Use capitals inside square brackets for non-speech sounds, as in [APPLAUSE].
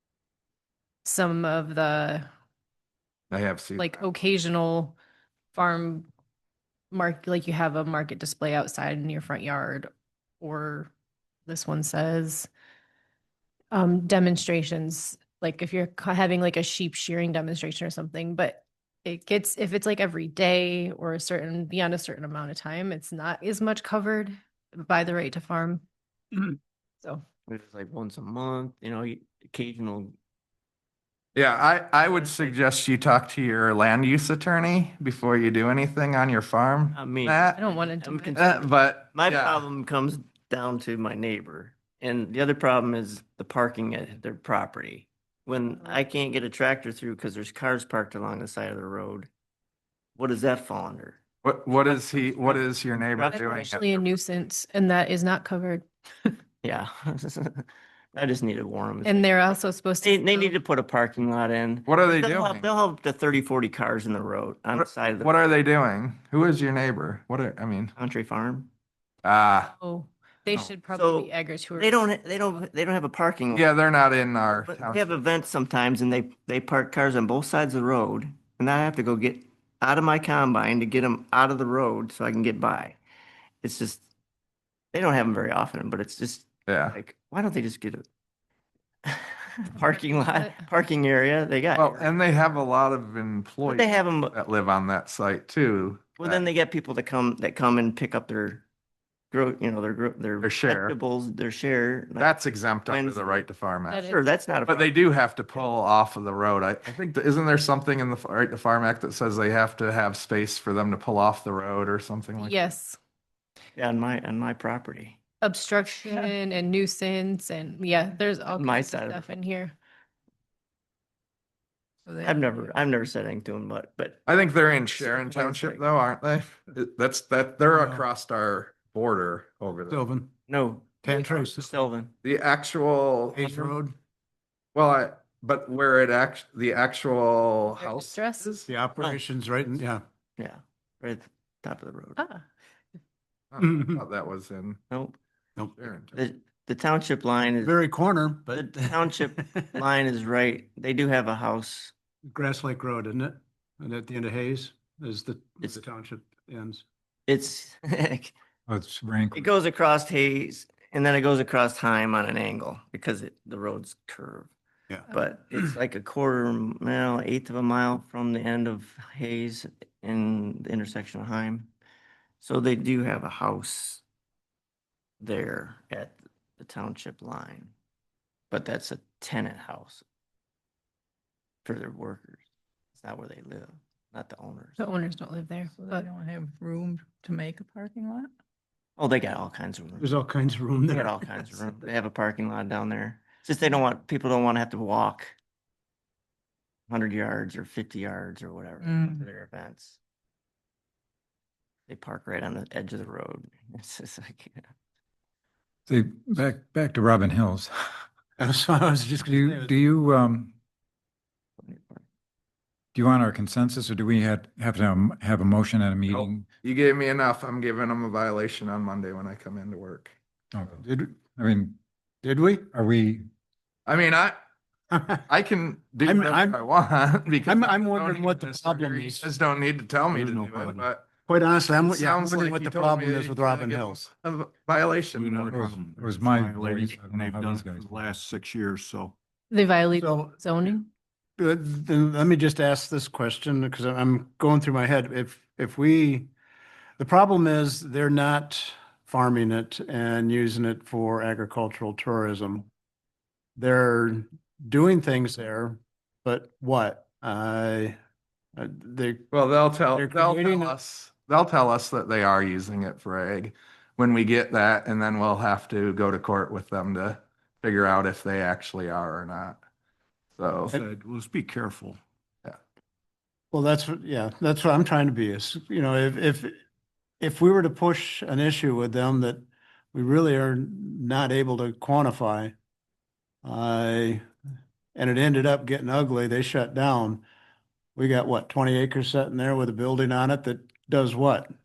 some of the I have seen. like that. occasional farm mark, like you have a market display outside in your front yard, or this one says um, demonstrations, like if you're ca- having like a sheep shearing demonstration or something, but it gets, if it's like every day or a certain, beyond a certain amount of time, it's not as much covered by the right to farm. So, It's like once a month, you know, you- occasional. Yeah, I, I would suggest you talk to your land use attorney before you do anything on your farm. I mean, I That, don't want to I'm do it. concerned uh, but. my yeah. problem comes down to my neighbor, and the other problem is the parking at their property. When Uh-huh. I can't get a tractor through because there's cars parked along the side of the road, what does that fall under? What, what is he, what is your neighbor That's That's doing? at actually a your- nuisance and that is not covered. Yeah, [LAUGHS] I just need to warn them. And they're also supposed to. They, they sell- need to put a parking lot in. What are uh-huh. they They'll have, doing? they'll have the 30, 40 cars in the road on the side of What the are they doing? Who is your neighbor? What are, I mean, country farm. ah, Oh, they No. should probably be So, agritourism. They don't, they don't, they don't have a parking lot. yeah, they're not in our But town. we have events sometimes and they, they park cars on both sides of the road and I have to go get out of my combine to get them out of the road so I can get by. It's just, they don't have them very often, but it's just Yeah. like, why don't they just get a [LAUGHS] parking lot, lot. [LAUGHS] parking area? They got. Well, and they have a lot of But they employees have them, that live on that site too. well, that- then they get people to come, that come and pick up their grow, you know, their, gro- their. Their share. vegetables, Their share. like, That's exempt under When's- the right to farm That act. is- Sure, that's not a. But problem. they do have to pull off of the road. I, I think, that- isn't there something in the, F- right, the Farm Act that says they have to have space for them to pull off the road or something like? that? Yes, Yeah, On my, on my property. obstruction and nuisance and yeah, there's all My kinds of side of the stuff in here. So they- I've never, I've never said anything to him, but, but I think they're in Sharon Something like Township that. though, aren't they? It- That's, that, they're No. across our border over there. Sylvan, no. Tantros, Sylvan. The actual, Hayes Road, well, I, but where it act, the actual Their house distress? is? the operations right in, yeah. Yeah, right at the top of the road. Ah, Oh, [LAUGHS] I thought That was in Nope. Nope. Sharon. Township. The, the township line is, Very corner, but. The [LAUGHS] township line is right. They do have a house. Grass Lake Road, isn't it? And at the end of Hayes is the, where It's- the township ends. It's, [LAUGHS] it That's rank. goes across Hayes and then it goes across Heim on an angle because it, the road's curved. Yeah. But it's like a quarter mile, eighth of a mile from the end of Hayes and the intersection of Heim. So they do have a house there at the township line. But that's a tenant house for their workers. It's not where they live, not the owners. The owners don't live there, So they but don't have room to make a parking lot? Oh, they got all kinds of rooms. There's all kinds of room [LAUGHS] They got there. all kinds of room. They have a parking lot down there. It's just they don't want, people don't want to have to walk hundred yards or fifty yards or whatever Mm. to their events. They park right on the edge of the road. [LAUGHS] It's just like, See, back, back to Robin Hills. [LAUGHS] So I was just Do gonna say, you, do you, um, do you want our consensus or do we had, have to um, have a motion at a meeting? You gave me enough. I'm giving them a violation on Monday when I come into work. Oh, Did, I mean, Did we? are we, I mean, I, I I can do I'm- whatever I'm- I want [LAUGHS] because. I'm- I I'm don't wondering need what the this problem surgery. You is. Just don't need to tell me to There's do no it, problem. but [LAUGHS] Quite honestly, I'm, It yeah, I'm sounds wondering like what you the told me problem that is you with gotta Robin get- Hills. a v- violation. We know notice. it was- problem. it was It's my violated, voice. I don't And know they've how done these it for guys the feel. last six years, so. they violate So zoning. Uh, Then let me just ask this question because I'm going through my head. If, if we, the problem is they're not farming it and using it for agricultural tourism. They're doing things there, but what? I, uh, they, Well, they'll tell, They're they'll creating tell a- us, they'll tell us that they are using it for egg when we get that, and then we'll have to go to court with them to figure out if they actually are or not. So, Said, let's be careful. well, that's, what- yeah, that's what I'm trying to be is, you know, if, if, if we were to push an issue with them that we really are not able to quantify. I, and it ended up getting ugly. They shut down. We got what, twenty acres sitting there with a building on it that does what?